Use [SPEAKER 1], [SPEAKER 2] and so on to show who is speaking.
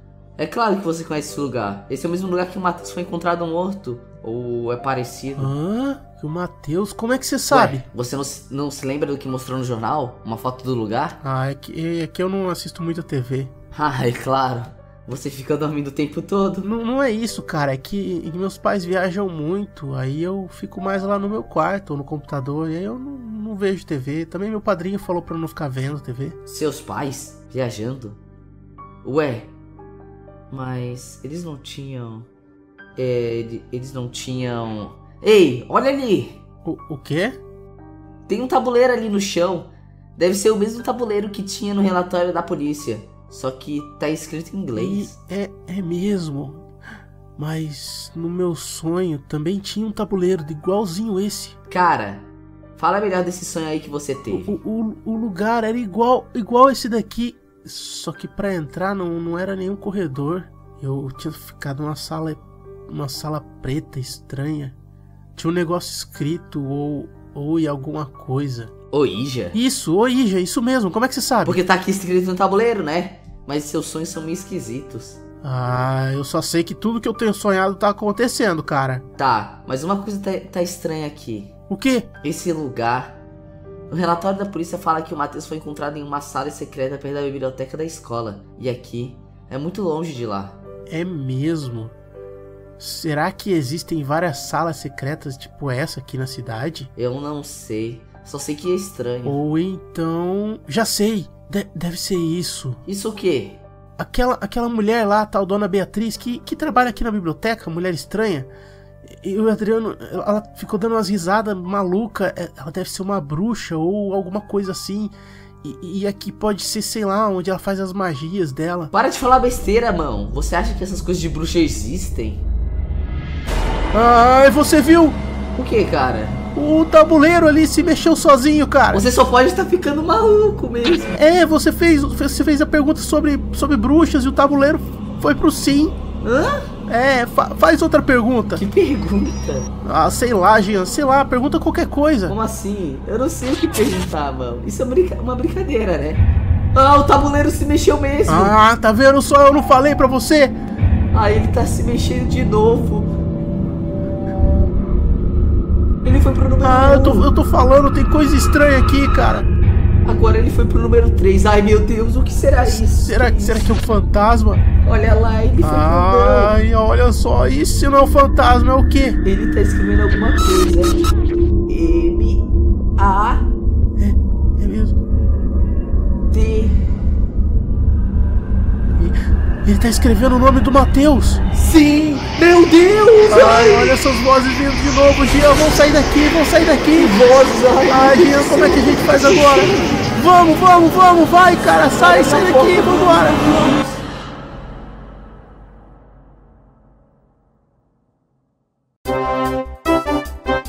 [SPEAKER 1] É claro que você conhece esse lugar. Esse é o mesmo lugar que o Matheus foi encontrado morto. Ou é parecido.
[SPEAKER 2] Hã? O Matheus, como é que você sabe?
[SPEAKER 1] Ué, você não se, não se lembra do que mostrou no jornal? Uma foto do lugar?
[SPEAKER 2] Ah, é que, é que eu não assisto muito a TV.
[SPEAKER 1] Ah, é claro. Você fica dormindo o tempo todo.
[SPEAKER 2] Não, não é isso, cara. É que, é que meus pais viajam muito. Aí eu fico mais lá no meu quarto ou no computador. E aí eu não, não vejo TV. Também meu padrinho falou pra eu não ficar vendo TV.
[SPEAKER 1] Seus pais viajando? Ué, mas eles não tinham. É, ele- eles não tinham. Ei, olha ali!
[SPEAKER 2] O, o quê?
[SPEAKER 1] Tem um tabuleiro ali no chão. Deve ser o mesmo tabuleiro que tinha no relatório da polícia. Só que tá escrito em
[SPEAKER 2] E
[SPEAKER 1] inglês.
[SPEAKER 2] é, é mesmo. Mas no meu sonho também tinha um tabuleiro de igualzinho esse.
[SPEAKER 1] Cara, fala melhor desse sonho aí que você
[SPEAKER 2] O,
[SPEAKER 1] teve.
[SPEAKER 2] o, o lugar era igual igual esse daqui. Só que pra entrar não, não era nenhum corredor. Eu tinha ficado numa sala. Uma sala preta estranha. Tinha um negócio escrito ou. ou em alguma coisa.
[SPEAKER 1] Ô, Ija.
[SPEAKER 2] Isso, ô Ija, isso mesmo. Como é que você sabe?
[SPEAKER 1] Porque tá aqui escrito no tabuleiro, né? Mas seus sonhos são meio esquisitos.
[SPEAKER 2] Ah, eu só sei que tudo que eu tenho sonhado tá acontecendo, cara.
[SPEAKER 1] Tá, mas uma coisa tá, tá estranha aqui.
[SPEAKER 2] O quê?
[SPEAKER 1] Esse lugar. No relatório da polícia fala que o Matheus foi encontrado em uma sala secreta perto da biblioteca da escola. E aqui é muito longe de lá.
[SPEAKER 2] É mesmo? Será que existem várias salas secretas tipo essa aqui na cidade?
[SPEAKER 1] Eu não sei. Só sei que é estranho.
[SPEAKER 2] Ou então. Já sei! De- deve ser isso.
[SPEAKER 1] Isso o quê?
[SPEAKER 2] Aquela, aquela mulher lá, tal Dona Beatriz, que, que trabalha aqui na biblioteca, mulher estranha. E o Adriano, ela ficou dando umas risadas maluca. É, Ela deve ser uma bruxa ou alguma coisa assim. E, e aqui pode ser, sei lá, onde ela faz as magias dela.
[SPEAKER 1] Para de falar besteira, mão. Você acha que essas coisas de bruxa existem?
[SPEAKER 2] Ai, você viu?
[SPEAKER 1] O que, cara?
[SPEAKER 2] O tabuleiro ali se mexeu sozinho, cara.
[SPEAKER 1] Você só pode estar ficando maluco mesmo.
[SPEAKER 2] É, você fez, você fez a pergunta sobre, sobre bruxas e o tabuleiro foi pro sim.
[SPEAKER 1] Hã?
[SPEAKER 2] É, fa- faz outra pergunta.
[SPEAKER 1] Que pergunta?
[SPEAKER 2] Ah, sei lá, Jean, sei lá, pergunta qualquer coisa.
[SPEAKER 1] Como assim? Eu não sei o que perguntar, mano. Isso é brinca- uma brincadeira, né? Ah, o tabuleiro se mexeu mesmo.
[SPEAKER 2] Ah, tá vendo só? Eu não falei pra você?
[SPEAKER 1] Ah, ele tá se mexendo de novo. Ele foi pro número
[SPEAKER 2] Ah, eu tô, eu tô falando, tem coisa estranha aqui, cara.
[SPEAKER 1] Agora ele foi pro número 3. Ai, meu Deus, o que será isso?
[SPEAKER 2] Será,
[SPEAKER 1] Que
[SPEAKER 2] será
[SPEAKER 1] isso?
[SPEAKER 2] que é um fantasma?
[SPEAKER 1] Olha lá, ele foi pro
[SPEAKER 2] Ai, olha só, se não é um fantasma, é o quê?
[SPEAKER 1] 2. Ele tá escrevendo alguma coisa. M A
[SPEAKER 2] Ele tá escrevendo o nome do Matheus.
[SPEAKER 1] Sim! Meu Deus!
[SPEAKER 2] Ai, olha essas vozes vindo de novo, Jean. Vamos sair daqui, vamos sair daqui.
[SPEAKER 1] Vozes, ai,
[SPEAKER 2] Ai,
[SPEAKER 1] Deus
[SPEAKER 2] como é que a gente faz agora? Vamos, vamos, vamos, vai, cara, sai, sai daqui, vambora.